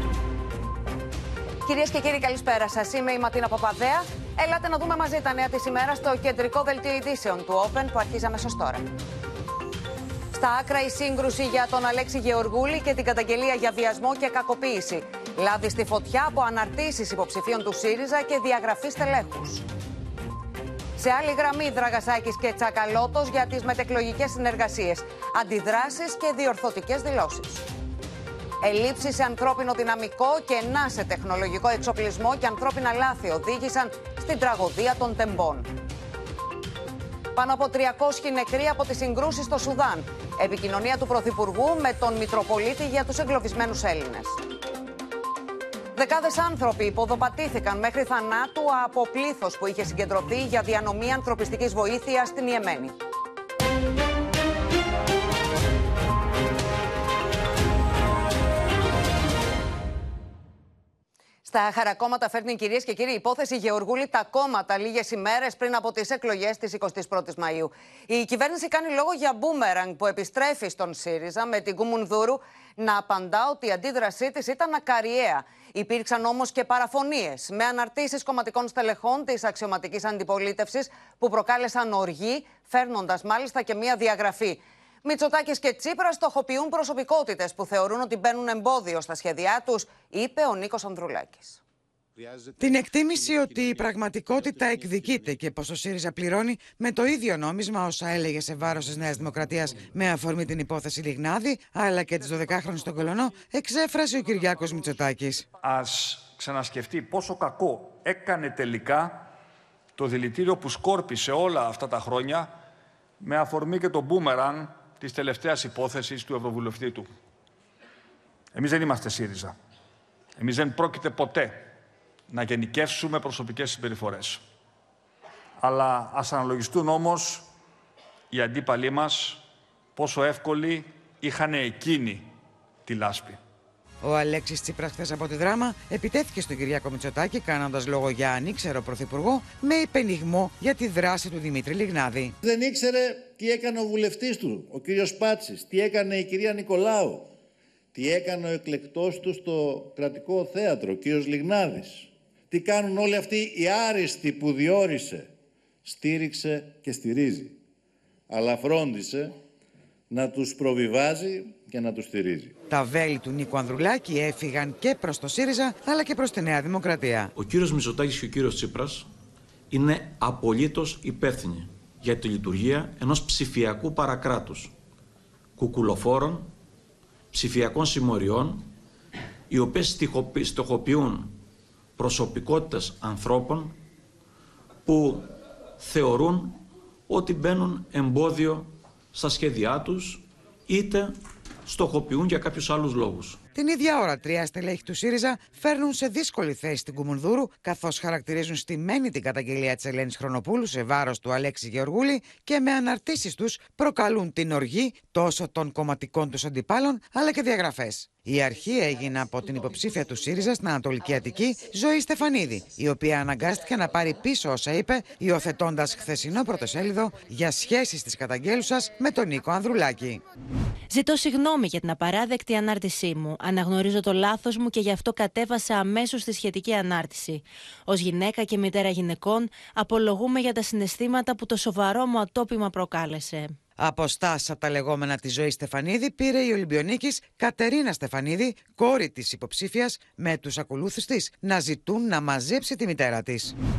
Κυρίες και κύριοι, καλησπέρα σας. Είμαι η Ματίνα Παπαδέα. Ελάτε να δούμε μαζί τα νέα της ημέρας στο κεντρικό δελτίο ειδήσεων του Open που αρχίζει αμέσως τώρα. Στα άκρα η σύγκρουση για τον Αλέξη Γεωργούλη και την καταγγελία για βιασμό και κακοποίηση. Λάδι στη φωτιά από αναρτήσεις υποψηφίων του ΣΥΡΙΖΑ και διαγραφή στελέχους. Σε άλλη γραμμή, Δραγασάκης και Τσακαλώτος για τις μετεκλογικές συνεργασίες, αντιδράσεις και διορθωτικές δηλώσεις. Ελλείψεις σε ανθρώπινο δυναμικό και να σε τεχνολογικό εξοπλισμό και ανθρώπινα λάθη οδήγησαν στην τραγωδία των τεμπών. Πάνω από 300 νεκροί από τις συγκρούσεις στο Σουδάν. Επικοινωνία του Πρωθυπουργού με τον Μητροπολίτη για τους εγκλωβισμένους Έλληνες. Δεκάδες άνθρωποι υποδοπατήθηκαν μέχρι θανάτου από πλήθος που είχε συγκεντρωθεί για διανομή ανθρωπιστικής βοήθειας στην Ιεμένη. Στα χαρακόμματα φέρνει κυρίες και κύριοι υπόθεση Γεωργούλη τα κόμματα λίγες ημέρες πριν από τις εκλογές της 21η Μαου. Η κυβέρνηση κάνει λόγο για μπούμεραγκ που επιστρέφει στον ΣΥΡΙΖΑ με την Κουμουνδούρου να απαντά ότι η αντίδρασή της ήταν ακαριαία. Υπήρξαν όμως και παραφωνίες με αναρτήσεις κομματικών στελεχών της αξιωματικής αντιπολίτευσης που προκάλεσαν οργή, φέρνοντας μάλιστα και μία διαγραφή. Μητσοτάκης και Τσίπρας στοχοποιούν προσωπικότητες που θεωρούν ότι μπαίνουν εμπόδιο στα σχέδιά τους, είπε ο Νίκος Ανδρουλάκης. Την εκτίμηση ότι η πραγματικότητα εκδικείται και πως ο ΣΥΡΙΖΑ πληρώνει με το ίδιο νόμισμα όσα έλεγε σε βάρος της Νέας Δημοκρατίας με αφορμή την υπόθεση Λιγνάδη, αλλά και της 12χρονη στον Κολονό, εξέφρασε ο Κυριάκος Μητσοτάκης. Α ξανασκεφτεί πόσο κακό έκανε τελικά το δηλητήριο που σκόρπισε όλα αυτά τα χρόνια με αφορμή και το μπούμεραν της τελευταίας υπόθεσης του Ευρωβουλευτή του. Εμείς δεν είμαστε ΣΥΡΙΖΑ. Εμείς δεν πρόκειται ποτέ να γενικεύσουμε προσωπικές συμπεριφορές. Αλλά ας αναλογιστούν όμως οι αντίπαλοι μας πόσο εύκολοι είχαν εκείνη τη λάσπη. Ο Αλέξης Τσίπρας, χθες από τη δράμα, επιτέθηκε στον Κυριάκο Μητσοτάκη, κάνοντας λόγο για ανήξερο πρωθυπουργό, με υπενιγμό για τη δράση του Δημήτρη Λιγνάδη. Δεν ήξερε τι έκανε ο βουλευτής του, ο κύριος Πάτσης, τι έκανε η κυρία Νικολάου, τι έκανε ο εκλεκτός του στο κρατικό θέατρο, ο κύριος Λιγνάδης. Τι κάνουν όλοι αυτοί οι άριστοι που διόρισε, στήριξε και στηρίζει. Αλλά φρόντισε να τους προβιβάζει και να τους στηρίζει. Τα βέλη του Νίκου Ανδρουλάκη έφυγαν και προς το ΣΥΡΙΖΑ αλλά και προς τη Νέα Δημοκρατία. Ο κύριος Μητσοτάκης και ο κύριος Τσίπρας είναι απολύτως υπεύθυνοι για τη λειτουργία ενός ψηφιακού παρακράτους, κουκουλοφόρων, ψηφιακών συμμοριών, οι οποίες στοχοποιούν προσωπικότητες ανθρώπων που θεωρούν ότι μπαίνουν εμπόδιο στα σχέδιά τους, είτε στοχοποιούν για κάποιους άλλους λόγους. Την ίδια ώρα, τρία στελέχη του ΣΥΡΙΖΑ φέρνουν σε δύσκολη θέση την Κουμουνδούρου, καθώς χαρακτηρίζουν στημένη την καταγγελία της Ελένης Χρονοπούλου σε βάρος του Αλέξη Γεωργούλη και με αναρτήσεις τους προκαλούν την οργή τόσο των κομματικών τους αντιπάλων, αλλά και διαγραφές. Η αρχή έγινε από την υποψήφια του ΣΥΡΙΖΑ στην Ανατολική Αττική, Ζωή Στεφανίδη, η οποία αναγκάστηκε να πάρει πίσω όσα είπε, υιοθετώντας χθεσινό πρωτοσέλιδο για σχέσεις της καταγγέλουσας με τον Νίκο Ανδρουλάκη. Ζητώ συγγνώμη για την απαράδεκτη ανάρτησή μου. Αναγνωρίζω το λάθος μου και γι' αυτό κατέβασα αμέσως τη σχετική ανάρτηση. Ω γυναίκα και μητέρα γυναικών, απολογούμε για τα συναισθήματα που το σοβαρό μου ατόπιμα προκάλεσε. Αποστάσει από τα λεγόμενα της ζωής Στεφανίδη πήρε η Ολυμπιονίκης Κατερίνα Στεφανίδη, κόρη της υποψήφιας, με τους ακολούθους της να ζητούν να μαζέψει τη μητέρα της.